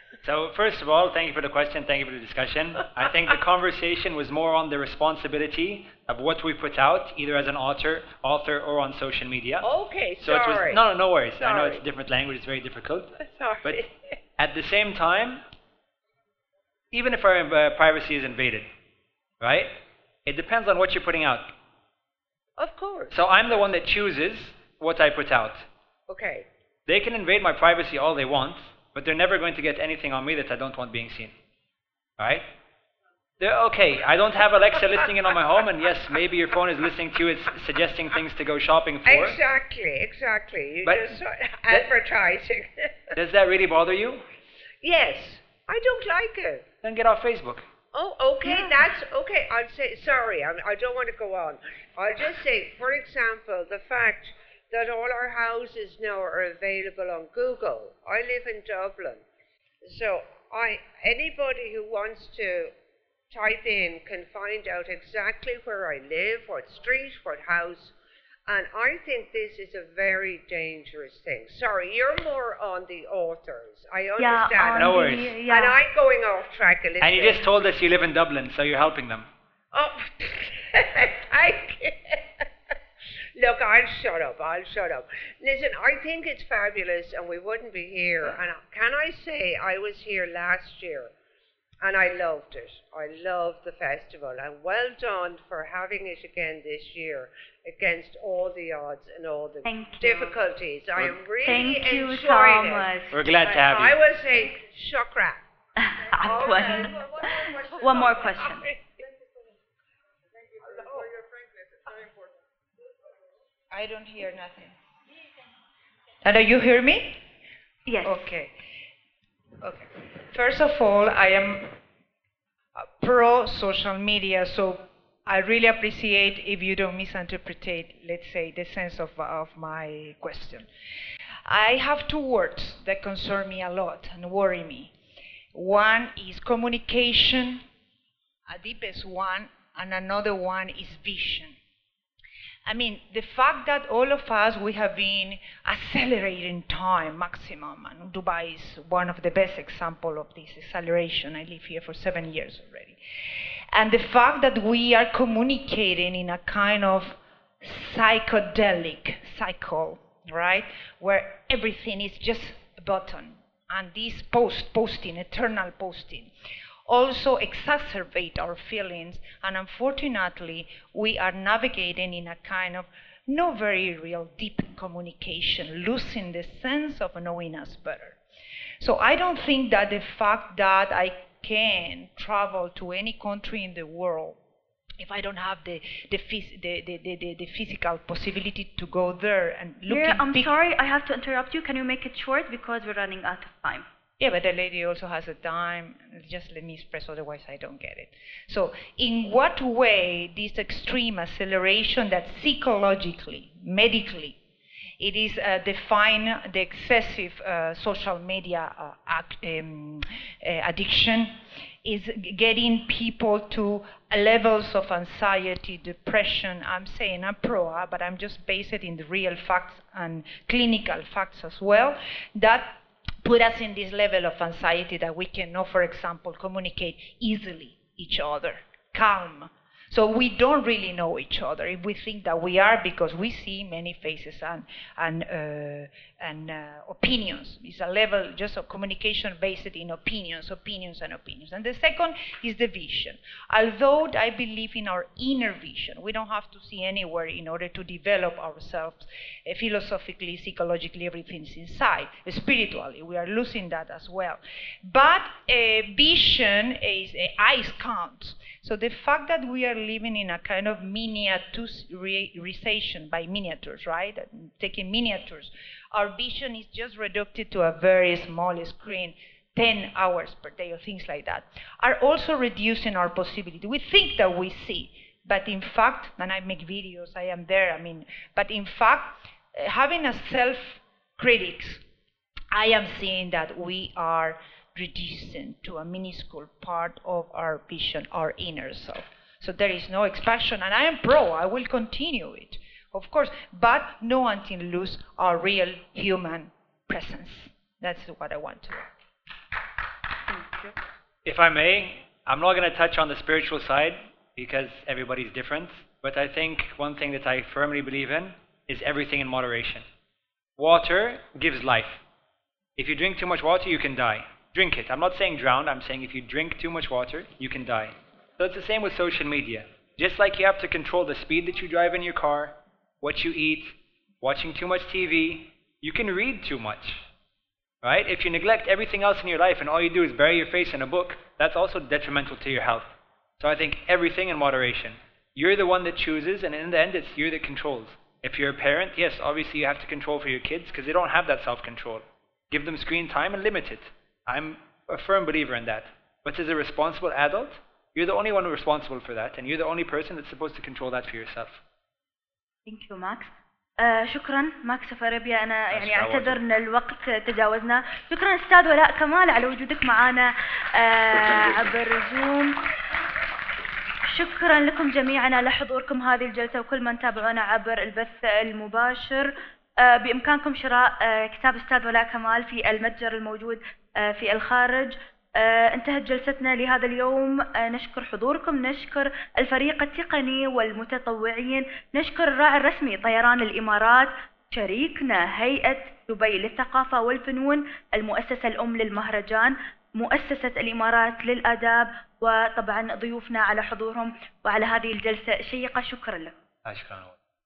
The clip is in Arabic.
So, first of all, thank you for the question, thank you for the discussion. I think the conversation was more on the responsibility of what we put out, either as an author, author or on social media. Okay, so it was sorry. no, no, no worries. I know it's a different language; it's very difficult. Sorry. But at the same time, even if our uh, privacy is invaded, right? It depends on what you're putting out. of course. So I'm the one that chooses what I put out. Okay. They can invade my privacy all they want, but they're never going to get anything on me that I don't want being seen. Right? They're okay. I don't have Alexa listening in on my home, and yes, maybe your phone is listening to you. It's suggesting things to go shopping for. Exactly, exactly. You But just saw advertising. Does that really bother you? yes. I don't like it. Then get off Facebook. Oh, okay, that's okay. I'll say sorry. I'm, I don't want to go on. I'll just say, for example, the fact that all our houses now are available on Google. I live in Dublin, so I anybody who wants to type in can find out exactly where I live, what street, what house, And I think this is a very dangerous thing. Sorry, you're more on the authors. I Yeah, understand. on No the- worries. yeah. And I'm going off track a little bit. And you bit. just told us you live in Dublin, so you're helping them. Oh, thank you. Look, I'll shut up. I'll shut up. Listen, I think it's fabulous, and we wouldn't be here. And can I say, I was here last year, and I loved it. I loved the festival, and well done for having it again this year against all the odds and all the Thank difficulties. You. I am really Thank enjoying you, Thomas. it. We're glad to have you. I was a shukra. One more question. I don't hear nothing. Hello, you hear me? Yes. Okay. Okay. First of all, I am uh, pro social media, so I really appreciate if you don't misinterpret, let's say, the sense of, of my question. I have two words that concern me a lot and worry me. One is communication, a deepest one, and another one is vision. I mean, the fact that all of us, we have been accelerating time maximum, and Dubai is one of the best example of this acceleration. I live here for seven years already. And the fact that we are communicating in a kind of psychedelic cycle, right? Where everything is just a button. And this post, posting, eternal posting, also exacerbate our feelings. And unfortunately, we are navigating in a kind of no very real deep communication, losing the sense of knowing us better. So I don't think that the fact that I can travel to any country in the world if I don't have the the, phys- the, the, the, the, physical possibility to go there and look Mira, I'm sorry, I have to interrupt you. Can you make it short because we're running out of time? Yeah, but the lady also has a time. Just let me express, otherwise I don't get it. So, in what way this extreme acceleration that psychologically, medically, it is uh, define the excessive uh, social media uh, um, uh, addiction is getting people to levels of anxiety, depression. I'm saying I'm pro, uh, but I'm just based in the real facts and clinical facts as well. That put us in this level of anxiety that we cannot, for example, communicate easily each other, calm. So we don't really know each other. If we think that we are, because we see many faces and and uh, and uh, opinions. It's a level just of communication based in opinions, opinions, and opinions. And the second is the vision. Although I believe in our inner vision, we don't have to see anywhere in order to develop ourselves uh, philosophically, psychologically. Everything's inside. Spiritually, we are losing that as well. But uh, vision is uh, eyes count. So the fact that we are living in a kind of miniaturization by miniatures, right? Taking miniatures, our vision is just reduced to a very small screen. 10 hours per day or things like that are also reducing our possibility. We think that we see, but in fact, and I make videos, I am there, I mean, but in fact, uh, having a self critics, I am seeing that we are reducing to a minuscule part of our vision, our inner self. So there is no expansion, and I am pro, I will continue it, of course, but no until lose our real human presence. That's what I want to. If I may, I'm not going to touch on the spiritual side because everybody's different, but I think one thing that I firmly believe in is everything in moderation. Water gives life. If you drink too much water, you can die. Drink it. I'm not saying drown, I'm saying if you drink too much water, you can die. So it's the same with social media. Just like you have to control the speed that you drive in your car, what you eat, watching too much TV, you can read too much. Right? If you neglect everything else in your life and all you do is bury your face in a book, that's also detrimental to your health. So I think everything in moderation. You're the one that chooses, and in the end, it's you that controls. If you're a parent, yes, obviously you have to control for your kids because they don't have that self control. Give them screen time and limit it. I'm a firm believer in that. But as a responsible adult, you're the only one responsible for that, and you're the only person that's supposed to control that for yourself. Thank you ماكس آه شكرا. ماكس اوف ارابيا أنا يعني. أعتذر إن الوقت تجاوزنا. شكرا أستاذ ولاء كمال على وجودك معنا آه عبر زوم شكرا لكم جميعا على حضوركم هذه الجلسة وكل من تابعونا عبر البث المباشر. آه، بإمكانكم شراء آه، كتاب أستاذ ولاء كمال في المتجر الموجود في الخارج. انتهت جلستنا لهذا اليوم. آه، نشكر حضوركم نشكر الفريق التقني والمتطوعين نشكر الراعي الرسمي طيران الإمارات شريكنا هيئة دبي للثقافة والفنون المؤسسة الأم للمهرجان مؤسسة الإمارات للآداب وطبعا ضيوفنا على حضورهم وعلى هذه الجلسة الشيقة شكرا لكم. آه، شكرا.